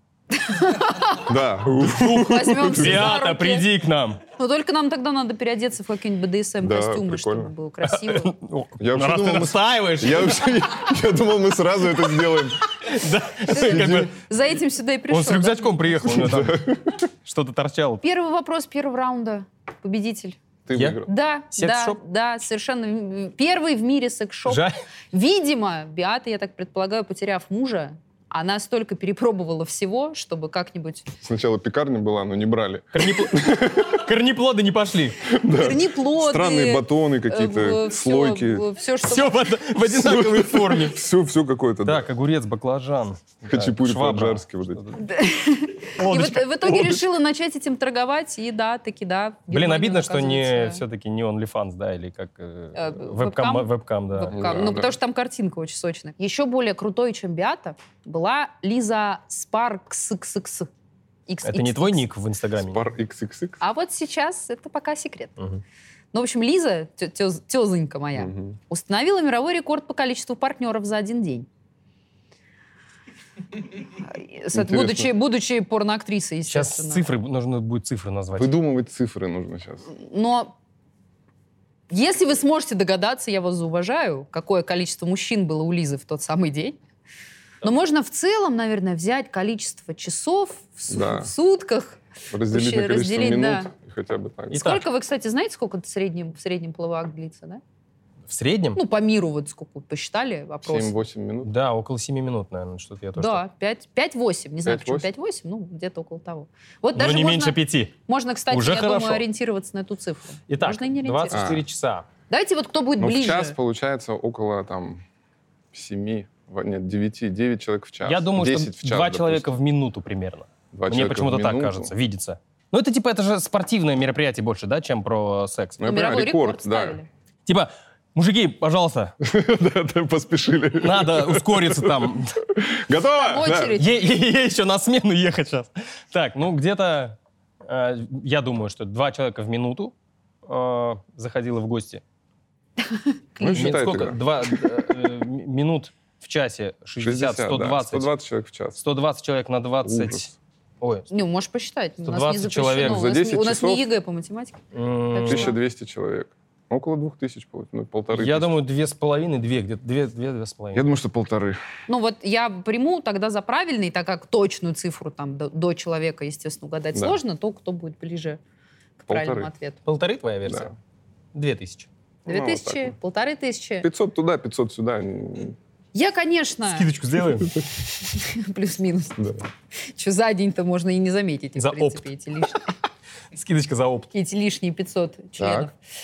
Да. возьмем за Биата, руки. приди к нам! Но только нам тогда надо переодеться в какие-нибудь БДСМ Да, костюмы, прикольно. чтобы было красиво. Ну, Я вообще раз ты думал, мы- настаиваешь... Я вообще, я думал, мы сразу это сделаем. Как бы За этим сюда и пришел. Он с да? рюкзачком приехал, у него там что-то торчало. Первый вопрос первого раунда. Победитель. Ты Я? выиграл. Да, да, Секс-шоп? да, совершенно. м, Первый в мире секс-шоп. Жаль. Видимо, Биата, я так предполагаю, потеряв мужа, она столько перепробовала всего, чтобы как-нибудь... Сначала пекарня была, но не брали. Корнепл- Корнеплоды не пошли. Корнеплоды. э, Странные батоны какие-то, слойки. Все, что... Все э, в од- в одинаковой форме. Все, все какое-то. да. Так, огурец, баклажан. Хачапури швабра. по-аджарски вот эти. Что-то. Да. И вот э, Лодочка. в итоге решила начать этим торговать, и да, таки да. в Блин, Германию, обидно, что не оказывается, все-таки не OnlyFans, да, или как Э, э, вебкам? вебкам, вебкам, да. вебкам. Да, ну, да. потому что там картинка очень сочная. Еще более крутой, чем Биата, была Лиза Спаркс. Это не твой ник в Инстаграме? Пар XXX. А вот сейчас это пока секрет. Мгм. Ну, в общем, Лиза, тё- тёз- тёзонька моя, Мгм. установила мировой рекорд по количеству партнеров за один день. С- Интересно. Будучи, будучи порноактрисой, Сейчас естественно. цифры, нужно будет цифры назвать. Выдумывать цифры нужно сейчас. Но если вы сможете догадаться, я вас зауважаю, какое количество мужчин было у Лизы в тот самый день. Но можно в целом, наверное, взять количество часов в, су- Да. в сутках. Разделить на Вообще количество разделить, минут да. и хотя бы так. И- Итак. Сколько вы, кстати, знаете, сколько в среднем, в среднем плавак длится, да? В среднем? Ну, по миру вот сколько посчитали вопрос. 7-8 минут. Да, около 7 минут, наверное, что-то я тоже. Да, 5-8, не знаю, 5-8? почему 5-8, ну, где-то около того. Вот Ну, Но даже не можно, меньше пяти. можно, кстати, Уже я хорошо. думаю, ориентироваться на эту цифру. Итак, можно и не ориентироваться. 24 А. часа. Давайте вот кто будет Ну, в ближе. час получается около там 7, во- нет, 9, 9 человек в час. Я думаю, 10 в что час, два допустим. человека в минуту примерно. Два Мне человека в почему-то так минуту. кажется, видится. Ну, это типа, это же спортивное мероприятие больше, да, чем про секс. Ну, я Мировой понимаю, рекорд, да. ставили. Типа, мужики, пожалуйста, Да, да, поспешили. надо ускориться там. Готово? Да. очередь. Ей ей- ей еще на смену ехать сейчас. Так, ну, где-то, э, я думаю, что два человека в минуту э, заходило в гости. Ну, Ми- считай Сколько? тогда. Два э, э, ми- минут в часе 60, 60, да, 120. 120 человек в час. 120 человек на 20. Ужас. Ой. Ну, можешь посчитать. У нас не 120 запрещено. Ну, человек у за нас не- 10 У нас не часов. ЕГЭ по математике. М, Так что- 1200 человек. Около 2000, получ- ну, полторы Я тысячи. думаю, две с половиной, две, где-то две, две, две с Я половиной. думаю, что полторы. Ну, вот я приму тогда за правильный, так как точную цифру там до, до человека, естественно, угадать Да. сложно, то кто будет ближе к Полторы. правильному ответу. Полторы твоя Да. версия? Две тысячи. Ну, Две вот тысячи, так вот. полторы тысячи. 500 туда, 500 сюда. н- Я, конечно, Скидочку сделаем. плюс-минус. да. Что за день-то можно и не заметить, и, За в принципе, эти лишние, Скидочка за опт. эти лишние 500 членов